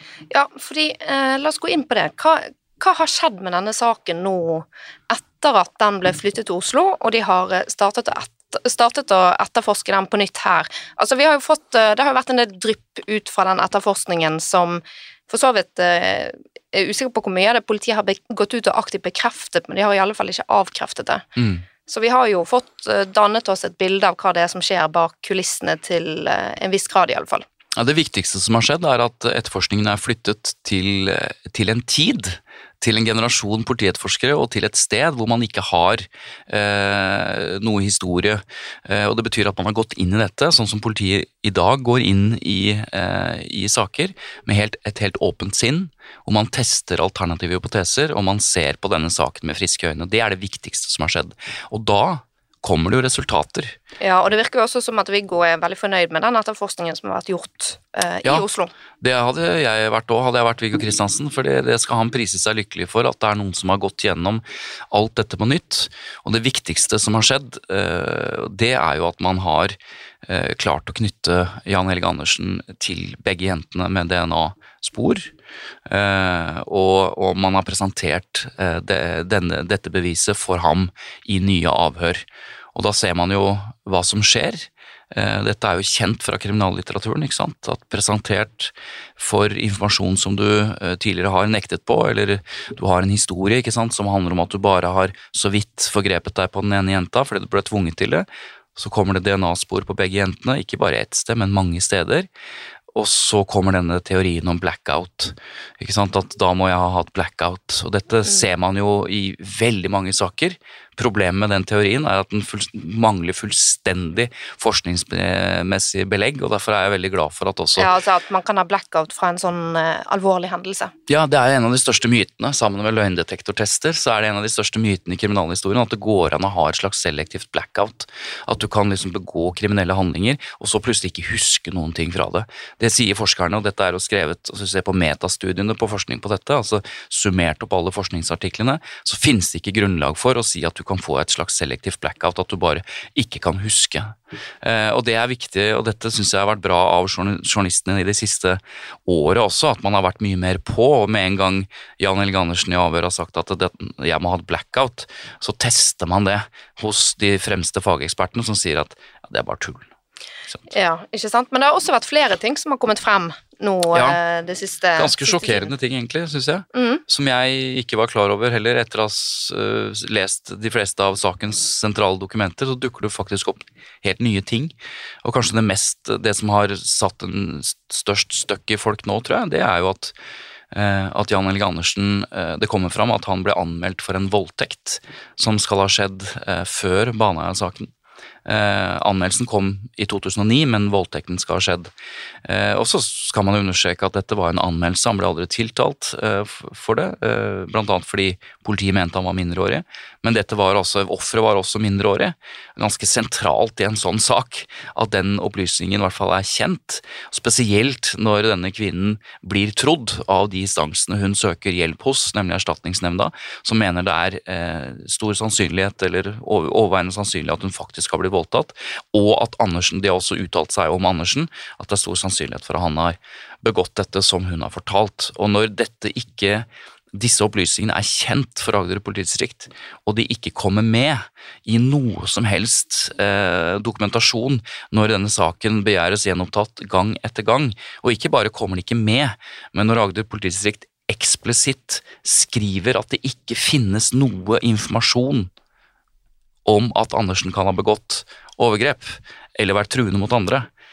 Ja, fordi, eh, La oss gå inn på det. Hva, hva, har skjedd med denne saken nå etter at den ble flyttet til Oslo, og de har eh, startet et, startet å etterforske den på nytt her? Altså, vi har fått, eh, Det har jo vært en del drypp ut fra den etterforskningen som for så vidt eh, er usikker på hvor mye av det politiet har gått ut og aktivt bekreftet, men de har i alle fall ikke avkreftet det. Mm. Så vi har jo fått eh, dannet oss et bilde av hva det er som skjer bak kulissene til eh, en viss grad, iallfall. Ja, det viktigste som har skjedd, er at etterforskningen er flyttet til, eh, til en tid til en generasjon politietterforskere og til et sted hvor man ikke har eh, noe historie. Eh, og Det betyr at man har gått inn i dette, sånn som politiet i dag går inn i, eh, i saker, med helt, et helt åpent sinn. Og man tester alternative hypoteser, og man ser på denne saken med friske øyne. Det er det viktigste som har skjedd. Og da kommer det jo resultater. Ja, og det virker jo også som at Viggo er veldig fornøyd med den etterforskningen som har vært gjort eh, i ja, Oslo. Det hadde jeg vært òg, hadde jeg vært Viggo Kristiansen. For det, det, skal han prise seg lykkelig for, at det er noen som har gått gjennom alt dette på nytt. Og det viktigste som har skjedd, eh, det er jo at man har eh, klart å knytte Jan Helge Andersen til begge jentene med DNA-spor. Uh, og, og, man har presentert det, denne, dette beviset for ham i nye avhør. Og da ser man jo hva som skjer. Uh, dette er jo kjent fra kriminallitteraturen. ikke sant? At presentert for informasjon som du tidligere har nektet på, eller du har en historie ikke sant, som handler om at du bare har så vidt forgrepet deg på den ene jenta fordi du ble tvunget til det, så kommer det DNA-spor på begge jentene, ikke bare ett sted, men mange steder. Og så kommer denne teorien om blackout. Ikke sant? At da må jeg ha hatt blackout. Og dette mm. ser man jo i veldig mange saker. Problemet med den teorien er at den full, mangler fullstendig forskningsmessig belegg, og derfor er jeg veldig glad for at også Ja, altså at man kan ha blackout fra en sånn uh, alvorlig hendelse. Ja, det er en av de største mytene. Sammen med løgndetektortester så er det en av de største mytene i kriminalhistorien at det går an å ha et slags selektivt blackout. At du kan liksom begå kriminelle handlinger, og så plutselig ikke huske noen ting fra det. Det sier forskerne, og dette er jo skrevet altså Se på metastudiene på forskning på dette, altså summert opp alle forskningsartiklene, så finnes det ikke grunnlag for å si at du kan få et slags selektivt blackout, at du bare ikke kan huske. Eh, og det er viktig, og dette syns jeg har vært bra av journalistene i de siste året også, at man har vært mye mer på. og Med en gang Jan Helge Andersen i avhør har sagt at det, jeg må ha et blackout, så tester man det hos de fremste fagekspertene som sier at ja, det er bare tull. Ja, ikke sant. Men det har også vært flere ting som har kommet frem nå ja, eh, det siste Ganske sjokkerende ting, egentlig, syns jeg. Mm. Som jeg ikke var klar over heller. Etter å ha uh, lest de fleste av sakens sentrale dokumenter, så dukker det faktisk opp helt nye ting. Og kanskje det mest, det som har satt en størst støkk i folk nå, tror jeg, det er jo at uh, at Jan Helge Andersen Det kommer fram at han ble anmeldt for en voldtekt som skal ha skjedd før Baneheia-saken. Eh, anmeldelsen kom i 2009, men voldtekten skal ha skjedd. Eh, og så skal man understreke at dette var en anmeldelse, han ble aldri tiltalt eh, for det. Eh, annet fordi politiet mente han var mindreårig, men dette var også, offeret var også mindreårig. Ganske sentralt i en sånn sak at den opplysningen i hvert fall er kjent. Spesielt når denne kvinnen blir trodd av de instansene hun søker hjelp hos, nemlig Erstatningsnemnda, som mener det er eh, stor sannsynlighet, eller overveiende sannsynlig at hun faktisk har blitt voldtatt, og at Andersen, de har også uttalt seg om Andersen, at det er stor sannsynlighet for at han har begått dette som hun har fortalt. Og når dette ikke disse opplysningene er kjent for Agder politidistrikt, og de ikke kommer med i noe som helst eh, dokumentasjon når denne saken begjæres gjenopptatt gang etter gang. Og ikke bare kommer de ikke med, men når Agder politidistrikt eksplisitt skriver at det ikke finnes noe informasjon om at Andersen kan ha begått overgrep eller vært truende mot andre,